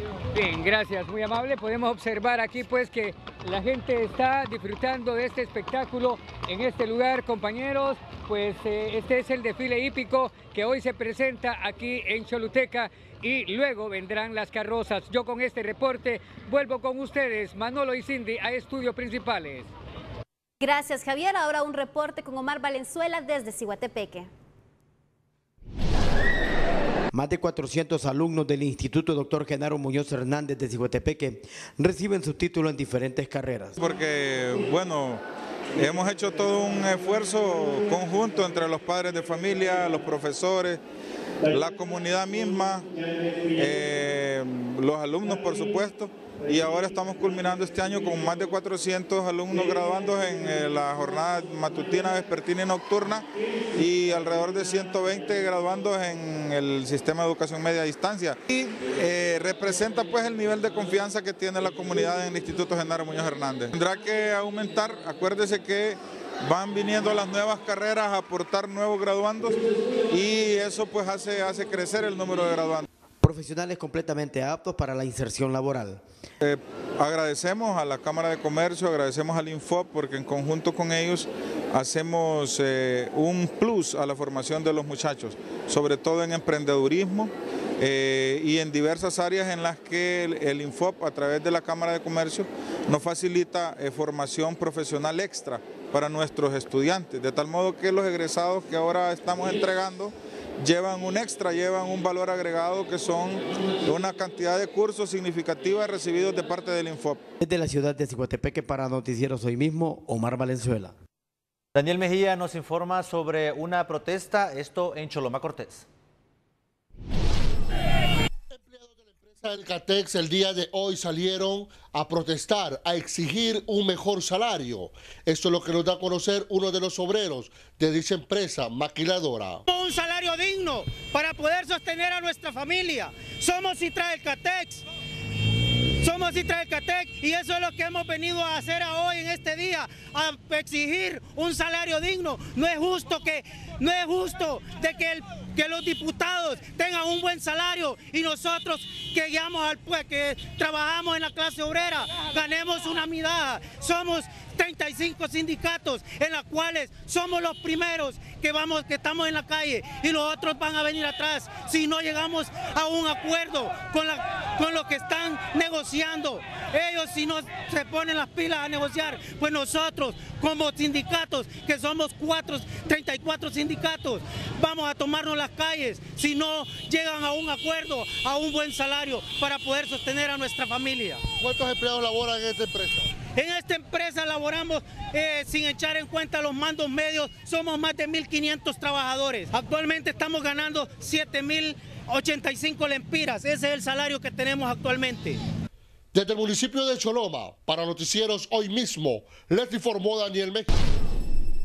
Bien, gracias, muy amable. Podemos observar aquí pues que la gente está disfrutando de este espectáculo en este lugar, compañeros. Pues eh, este es el desfile hípico que hoy se presenta aquí en Choluteca y luego vendrán las carrozas. Yo con este reporte vuelvo con ustedes, Manolo y Cindy, a estudios principales. Gracias, Javier. Ahora un reporte con Omar Valenzuela desde Ciguatepeque. Más de 400 alumnos del Instituto Dr. Genaro Muñoz Hernández de Ciguatepeque reciben su título en diferentes carreras. porque, bueno, hemos hecho todo un esfuerzo conjunto entre los padres de familia, los profesores, la comunidad misma, eh, los alumnos, por supuesto, y ahora estamos culminando este año con más de 400 alumnos graduandos en eh, la jornada matutina, vespertina y nocturna y alrededor de 120 graduandos en el sistema de educación media distancia. Y eh, representa pues el nivel de confianza que tiene la comunidad en el Instituto Genaro Muñoz Hernández. Tendrá que aumentar, acuérdese que van viniendo las nuevas carreras a aportar nuevos graduandos y eso pues hace, hace crecer el número de graduandos. Profesionales completamente aptos para la inserción laboral. Eh, agradecemos a la Cámara de Comercio, agradecemos al Infop porque en conjunto con ellos hacemos eh, un plus a la formación de los muchachos, sobre todo en emprendedurismo eh, y en diversas áreas en las que el, el Infop a través de la Cámara de Comercio nos facilita formación profesional extra para nuestros estudiantes, de tal modo que los egresados que ahora estamos entregando llevan un extra, llevan un valor agregado que son una cantidad de cursos significativa recibidos de parte del Infop. Desde la ciudad de Ciguatepeque para Noticieros Hoy mismo, Omar Valenzuela. Daniel Mejía nos informa sobre una protesta, esto en Choloma Cortés. Del CATEX el día de hoy salieron a protestar, a exigir un mejor salario. Esto es lo que nos da a conocer uno de los obreros de dicha empresa maquiladora. un salario digno para poder sostener a nuestra familia. Somos Citra del Catex. Somos Citra del Catec y eso es lo que hemos venido a hacer hoy en este día, a exigir un salario digno. No es justo que, no es justo de que, el- que los diputados tengan un buen salario y nosotros que guiamos al pue- que trabajamos en la clase obrera, ganemos una migaja. Somos 35 sindicatos en los cuales somos los primeros que vamos, que estamos en la calle y los otros van a venir atrás si no llegamos a un acuerdo con, la, con lo que están negociando. Ellos si no se ponen las pilas a negociar, pues nosotros como sindicatos, que somos cuatro, 34 sindicatos, vamos a tomarnos las calles si no llegan a un acuerdo, a un buen salario para poder sostener a nuestra familia. ¿Cuántos empleados laboran en esta empresa? En esta empresa laboramos eh, sin echar en cuenta los mandos medios, somos más de 1.500 trabajadores. Actualmente estamos ganando 7.085 lempiras, ese es el salario que tenemos actualmente. Desde el municipio de Choloma, para Noticieros Hoy mismo, les informó Daniel Mejía.